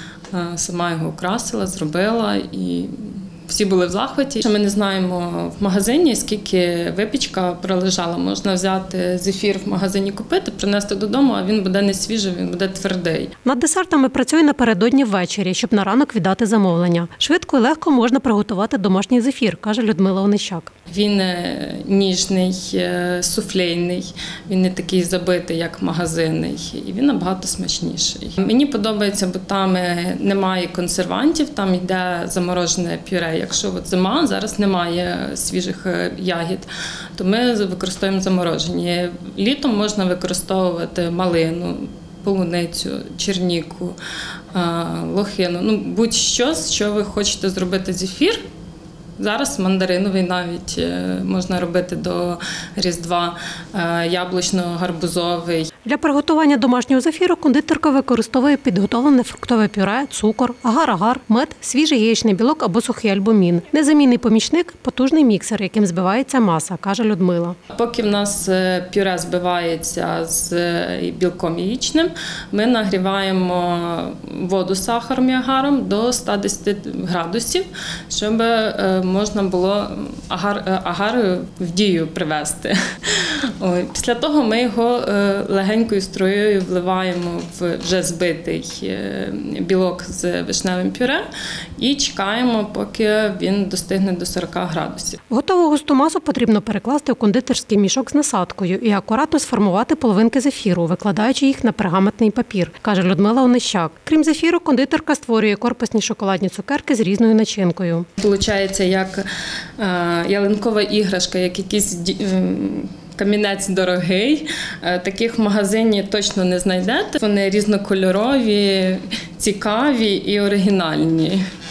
сама його украсила, зробила і. Всі були в захваті. Ми не знаємо в магазині, скільки випічка пролежала. Можна взяти зефір в магазині купити, принести додому, а він буде не свіжий, він буде твердий. Над десертами працює напередодні ввечері, щоб на ранок віддати замовлення. Швидко і легко можна приготувати домашній зефір, каже Людмила Онищак. Він е, ніжний, е, суфлейний, він не такий забитий, як магазинний, і він набагато смачніший. Мені подобається, бо там е, немає консервантів, там йде заморожене пюре. Якщо от зима, зараз немає свіжих е, ягід, то ми використовуємо заморожені. Літом можна використовувати малину. Полуницю, черніку, е, лохину, ну будь-що, що ви хочете зробити зефір, Зараз мандариновий навіть е, можна робити до Різдва, е, яблучно-гарбузовий. Для приготування домашнього зефіру кондитерка використовує підготовлене фруктове пюре, цукор, агар-агар, мед, свіжий яєчний білок або сухий альбумін. Незамінний помічник потужний міксер, яким збивається маса, каже Людмила. Поки в нас е, пюре збивається з е, білком яєчним, ми нагріваємо воду з сахаром і агаром до 110 градусів, щоб е, можна було агар, агар в дію привести. Після того ми його е, легенькою струєю вливаємо в вже збитий е, білок з вишневим пюре і чекаємо, поки він достигне до 40 градусів. Готову густу масу потрібно перекласти у кондитерський мішок з насадкою і акуратно сформувати половинки зефіру, викладаючи їх на пергаментний папір, каже Людмила Онищак. Крім зефіру, кондитерка створює корпусні шоколадні цукерки з різною начинкою. Получається, як е, ялинкова іграшка, як якийсь ді- ем, камінець дорогий. Е, Таких в магазині точно не знайдете. Вони різнокольорові, цікаві і оригінальні.